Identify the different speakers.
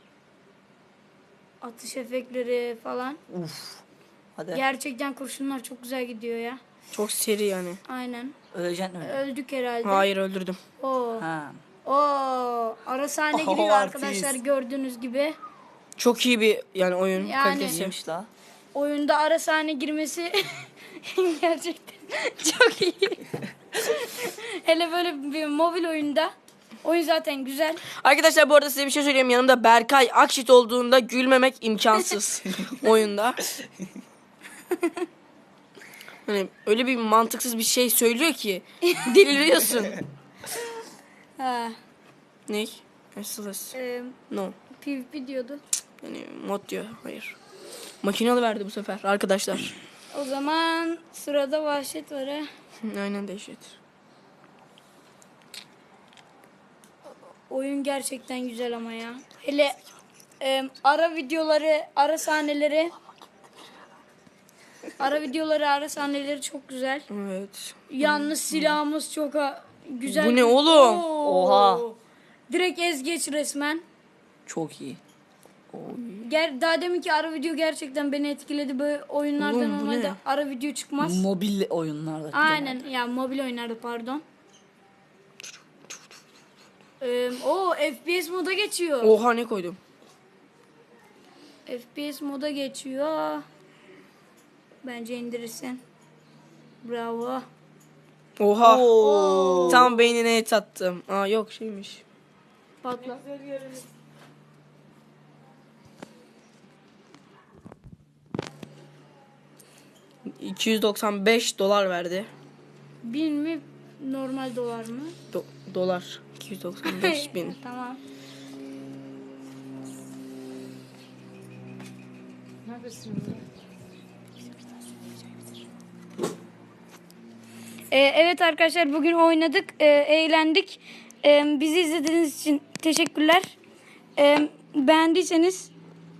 Speaker 1: Atış efektleri falan.
Speaker 2: Uf. Hadi
Speaker 1: Gerçekten kurşunlar çok güzel gidiyor ya.
Speaker 3: Çok seri yani.
Speaker 1: Aynen.
Speaker 2: öleceksin öyle.
Speaker 1: Öldük herhalde.
Speaker 3: Hayır öldürdüm.
Speaker 1: Oo.
Speaker 2: Ha.
Speaker 1: Oo. Ara sahne
Speaker 2: Oho,
Speaker 1: giriyor
Speaker 2: artist.
Speaker 1: arkadaşlar gördüğünüz gibi.
Speaker 3: Çok iyi bir yani oyun
Speaker 1: Yani.
Speaker 3: kalitesi.
Speaker 2: İyiymiş la.
Speaker 1: Oyunda ara sahne girmesi gerçekten çok iyi. Hele böyle bir mobil oyunda. Oyun zaten güzel.
Speaker 3: Arkadaşlar bu arada size bir şey söyleyeyim. Yanımda Berkay Akşit olduğunda gülmemek imkansız oyunda. Hani öyle bir mantıksız bir şey söylüyor ki deliriyorsun.
Speaker 1: Ha.
Speaker 3: ne? Merciless.
Speaker 1: E,
Speaker 3: No.
Speaker 1: PvP diyordu.
Speaker 3: Yani mod diyor. Hayır. Makinalı verdi bu sefer arkadaşlar.
Speaker 1: O zaman sırada vahşet var ha.
Speaker 3: Aynen dehşet.
Speaker 1: Oyun gerçekten güzel ama ya. Hele e, ara videoları, ara sahneleri ara videoları, ara sahneleri çok güzel.
Speaker 3: Evet.
Speaker 1: Yalnız silahımız çok güzel.
Speaker 3: Bu ne oğlum?
Speaker 1: Oo.
Speaker 2: Oha.
Speaker 1: Direkt ez geç resmen.
Speaker 2: Çok iyi.
Speaker 1: Ger daha deminki ara video gerçekten beni etkiledi. Böyle oyunlardan
Speaker 3: Oğlum, bu
Speaker 1: normalde
Speaker 3: ne?
Speaker 1: ara video çıkmaz.
Speaker 2: Mobil oyunlarda.
Speaker 1: Aynen ya mobil oyunlarda pardon. Ee, o FPS moda geçiyor.
Speaker 3: Oha ne koydum?
Speaker 1: FPS moda geçiyor. Bence indirirsin. Bravo.
Speaker 3: Oha.
Speaker 2: Oo.
Speaker 3: Tam beynine et attım. Aa yok şeymiş.
Speaker 1: Patla.
Speaker 3: 295 dolar verdi.
Speaker 1: Bin mi normal dolar mı?
Speaker 3: Do- dolar. 295 bin.
Speaker 1: Tamam. Ee, evet arkadaşlar bugün oynadık, e, eğlendik. E, bizi izlediğiniz için teşekkürler. E, beğendiyseniz